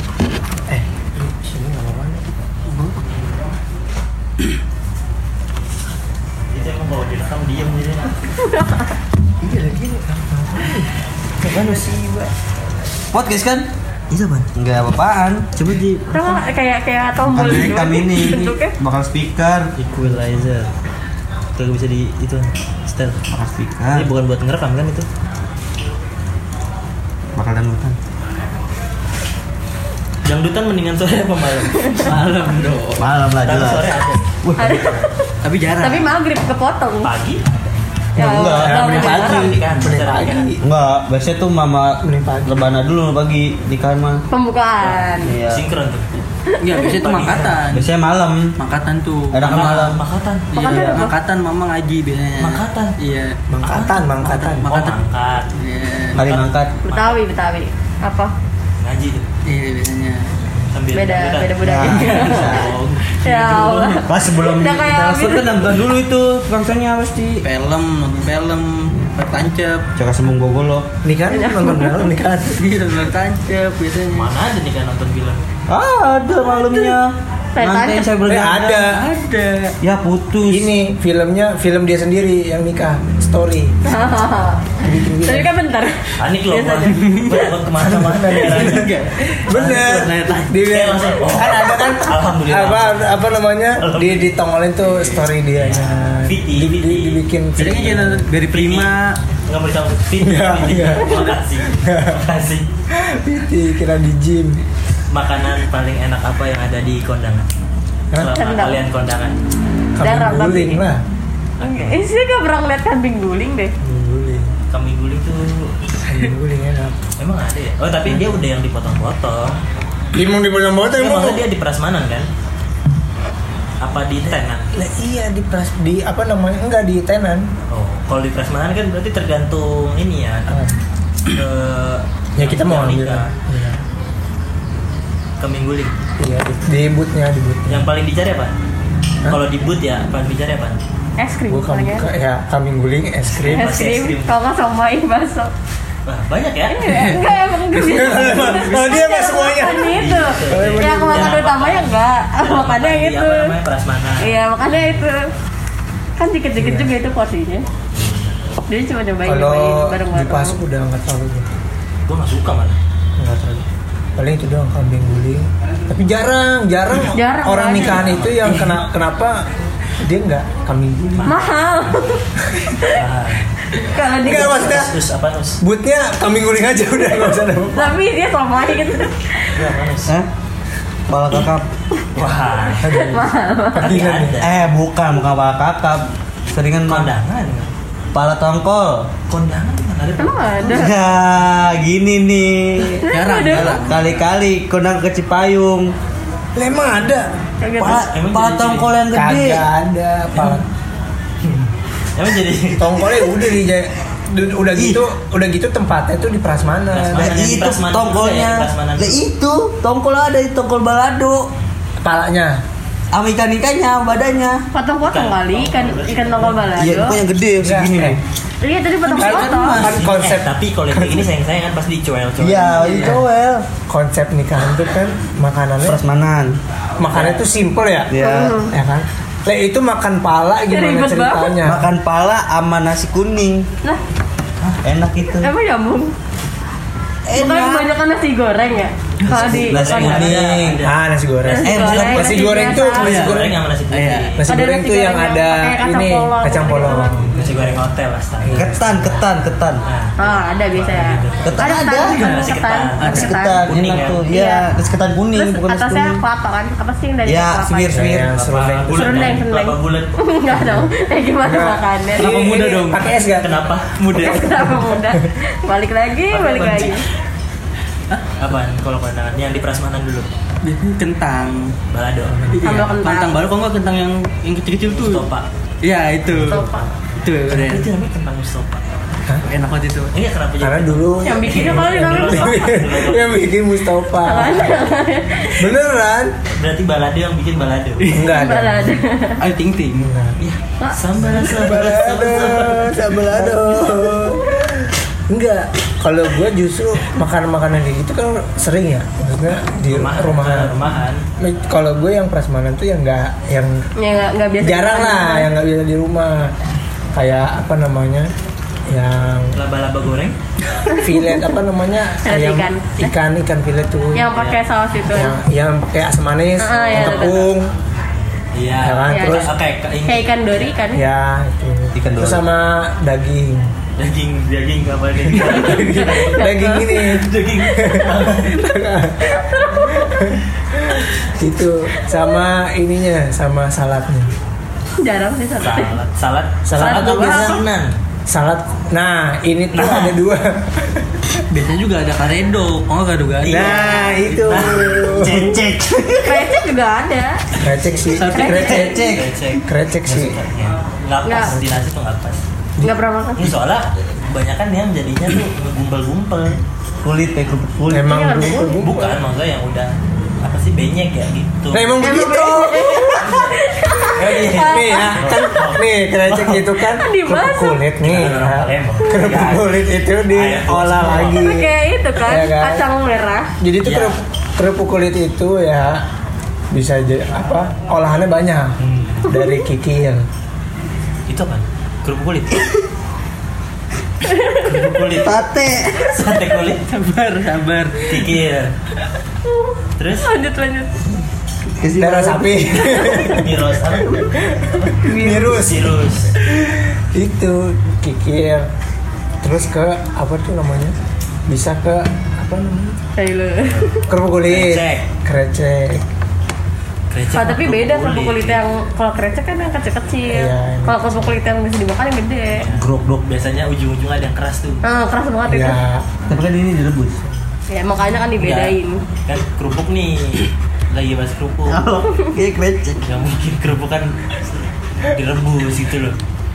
podcast kan Itu apaan? nggak apa-apaan Coba di Terus kayak kayak tombol ada gitu rekam ini ini bentuknya. bakal speaker equalizer. Kagak bisa di itu setel. bakal speaker Ini bukan buat ngerekam kan itu? bakal dangdutan Dangdutan mendingan sore apa malam? malam dong. Malam lah, Tapi jelas. sore ada. Wah, Tapi jarang. Tapi maghrib kepotong. pagi. Ya, Enggak, Allah, emang Allah. pagi. Nikahan, acara nikahan. Enggak, biasanya tuh mama rebana dulu pagi di kamar. Pembukaan. Iya. Sinkron tuh. Enggak, Iya, biasanya itu Pagi. mangkatan. Biasanya malam. Mangkatan tuh. Ada kan malam. Makatan. Iya, Mangkatan apa? mangkatan mama ngaji biasanya. Mangkatan? Iya. Mangkatan, mangkatan. Oh, Mangkatan. mangkat. Iya. Hari mangkat. Betawi, Betawi. Apa? Ngaji tuh. Iya, biasanya. Sambil Beda, dangdutan. beda budaya. Oh, ya Allah. Pas sebelum Udah kita kayak telepon gitu. kan nonton dulu itu bangsanya pasti. Film, nonton film, bertancap. Cakap sembung bogolo. Nikahan nonton malam nikahan. kan? Iya, bertancap biasanya. Mana ada nih kan nonton film? Ah, ada malamnya. Saya Nanti tanya. saya Eh, berdandan. ada. Ada. Ya putus. Ini filmnya film dia sendiri yang nikah story. Tapi kan bentar. Panik loh Biasa gua. aja. Gua takut kemana-mana Nah, nih herannya. Bener. Di Di Saya langsung, oh, kan ada kan Alhamdulillah. apa apa namanya di ditongolin tuh story dia ya. Viti, Di, Viti. di- dibikin Biasanya film. kita dari prima. Enggak boleh tahu. Iya, iya. Makasih. Makasih. Viti kira di gym. Makanan paling enak apa yang ada di kondangan? Hah? Selama Kendang. kalian kondangan. Darah, Kambing guling kambing. lah. Eh, saya gak pernah ngeliat kambing guling deh. Kambing guling. Kambing guling tuh Kambing guling enak. emang ada ya? Oh, tapi dia udah yang dipotong-potong. Limung di bulan bawah Dia maksudnya dia di prasmanan kan? Apa di tenan? Lah iya di pras di apa namanya enggak di tenan. Oh, kalau di prasmanan kan berarti tergantung ini ya. eh, Ah. Ya kita mau yang ambil. nikah. Iya. Kambing guling. Iya di, di bootnya di boot. Yang paling dicari apa? Iya. Hah? Kalau di boot ya, paling dicari apa? Es krim. Gua kamu paling enak. ya kambing guling es krim. Es pakai es krim. krim. Kalau nggak somai masuk. Wah, banyak ya. Iya. Enggak emang gitu. Oh, dia nggak semuanya. Makan itu. Yang makan utamanya enggak. Ah, Makan Makannya gitu. di gitu. itu. Apa namanya prasmanan. Iya, makannya itu. Kan dikit-dikit Iya. juga itu porsinya. Jadi cuma nyobain Kalau nyobain di bareng-bareng. pasuk udah nggak terlalu gitu. Gue nggak suka malah. Nggak terlalu. Paling itu doang kambing guling. Tapi jarang, jarang, Jarang, orang banyak. nikahan itu yang kena kenapa dia nggak kambing guling. Mahal. Ah, Kalau di Enggak maksudnya Terus apa terus? bootnya kambing guling aja udah nggak usah ada. tapi dia somai gitu. Gua panas. Eh? Kepala kakap. Iya. Wah, Tapi tapi kan ada. Eh, bukan, bukan kepala kakap. Seringan mah Kondangan. kepala tongkol. Kondangan mana ada? Emang ada. Ya, gini nih. Jarang, Aduh. jarang. Kali-kali kondang ke Cipayung. lemah ada. Kaget. Pak, Emang pak jadi- tongkol yang gede. Kagak ada. Pala Emang jadi Tongkolnya udah di udah gitu, udah gitu tempatnya tuh di prasmanan. Prasmanan. Lah Mana yang itu prasmanan tongkolnya. juga ya, prasmanan Lah juga. itu tongkol ada di tongkol balado. Palanya. Sama ikan-ikannya, badannya. Potong-potong Ikan. kali ikan ikan nongol balado. Iya, pokoknya yang gede yang Enggak, segini eh. nih. Iya tadi potong-potong. Kan konsep Eh, tapi kalau yang kayak gini sayang sayang kan pasti dicuel-cuel. Iya, itu well. konsep nikahan tuh kan makanannya Prasmanan. makanannya tuh simple ya. Iya. Ya. Ya kan? Lah itu makan pala gimana Ribet ceritanya? Iya. Makan pala sama nasi kuning. Nah, Enak itu. emang nyambung. Bukan Enak. kebanyakan nasi goreng ya. Kalau di Iya. Nasi kalau- kuning. kuning. Ah, nasi goreng. Eh, bukan nasi goreng tuh biasa. Nasi Nasi goreng goreng. sama nasi putih. Iya. Nasi Ada goreng nasi tuh yang goreng ada yang pakai kacang ini polong. kacang polong. Nasi goreng hotel astaga. Ketan, ketan, ketan. Nah, Ah, ada biasa ya. Ketan ada. Nasi ketan, ketan. Nasi ketan. ketan, Kuning, enak kan? ya? tuh. Iya. Nah, Iya, nasi ketan kuning, Terus bukan nasi atasnya kuning. kelapa kan? Apa sih yang dari Ya, kelapa semir, itu? semir. Yang serundeng. kelapa bulat, Serundeng, kan? serundeng. Kelapa bulat. Iya, Enggak dong. Ya gimana Enggak. makannya? Kenapa Ini- muda ini dong? Pakai es gak? Kenapa? Muda. Kenapa muda? Balik lagi, Iya, balik Apa? lagi. Apaan kalau kondangan? Yang di prasmanan dulu. Biasanya kentang. Iya. Balado. Sambal kentang. Kentang baru kok enggak kentang yang yang kecil-kecil tuh. Mustopa. Iya, itu. Sofa. Itu udah. Itu namanya kentang Mustopa. Enak banget itu. Iya, kenapa jadi? Karena dulu Yang bikinnya kali namanya Mustafa. yang bikin Mustafa. Beneran? Berarti balado yang bikin balado. Enggak ada. Balada. Ayo ting ting. Iya. Sambal sambal sambal. Balado, sabalado. Enggak, kalau gue justru makanan-makanan kayak gitu kan sering ya, maksudnya di Rumahan, rumahan. rumahan. Kalau gue yang prasmanan tuh yang nggak, yang Ya enggak enggak biasa. jarang lah, yang nggak bisa di rumah. Kayak apa namanya? yang laba-laba goreng fillet apa namanya Fillet ayam ikan. ikan ikan fillet tuh yang pakai saus itu yang yang pakai asam manis Ah, iya, tepung iya Ya kan, Iya, terus- oke ke- ini kayak ikan dori kan ya itu Ikan Terus dorong. sama daging daging daging apa daging daging ini daging itu gitu. sama ininya sama saladnya jarang sih satu salad salad Salad Salad tuh apa? biasanya kenan. salad nah ini tuh Nah. ada dua Biasanya juga ada karedo. Oh, enggak ada gado nah itu cecek krecek juga ada krecek sih Salted krecek cecek krecek sih Maksudnya, ya. nggak pas Nggak. di nasi tuh nggak pas nggak pernah makan ini soalnya kebanyakan yang jadinya tuh gumpel-gumpel Kulit kayak kerupuk kulit. emang Iya, begitu bukan maksudnya yang udah apa sih benyek ya gitu Iya, nah emang begitu nih ya kan nih krecek itu kan Dimasak. kerupuk kulit nih Kita dorong Palembang. kerupuk Iya. kulit itu diolah Ayo, lagi Itu kayak itu kan Iya kan? kacang merah jadi itu Iya. kerup- kerupuk kulit itu ya bisa jadi apa olahannya banyak Hmm. dari kikil itu kan kerupuk kulit kerupuk kulit Sate. sate kulit Sabar, sabar. kikir terus lanjut lanjut darah sapi virus apa virus virus itu kikil terus ke apa tuh namanya bisa ke apa namanya Kayak lu. kerupuk kulit Krecek. krecek Krecek Oh, sama tapi beda kerupuk kulit yang kalau krecek kan yang kecil-kecil. Iya, iya. Kalau kerupuk kulit yang bisa dimakan yang gede. grok grok biasanya ujung-ujung ada yang keras tuh Nah, keras banget itu. ya Tapi kan ini direbus. Ya makanya kan dibedain. Iya. Enggak. kan kerupuk nih lagi bahas kerupuk Kayak krecek. nggak mungkin kerupuk kan direbus gitu loh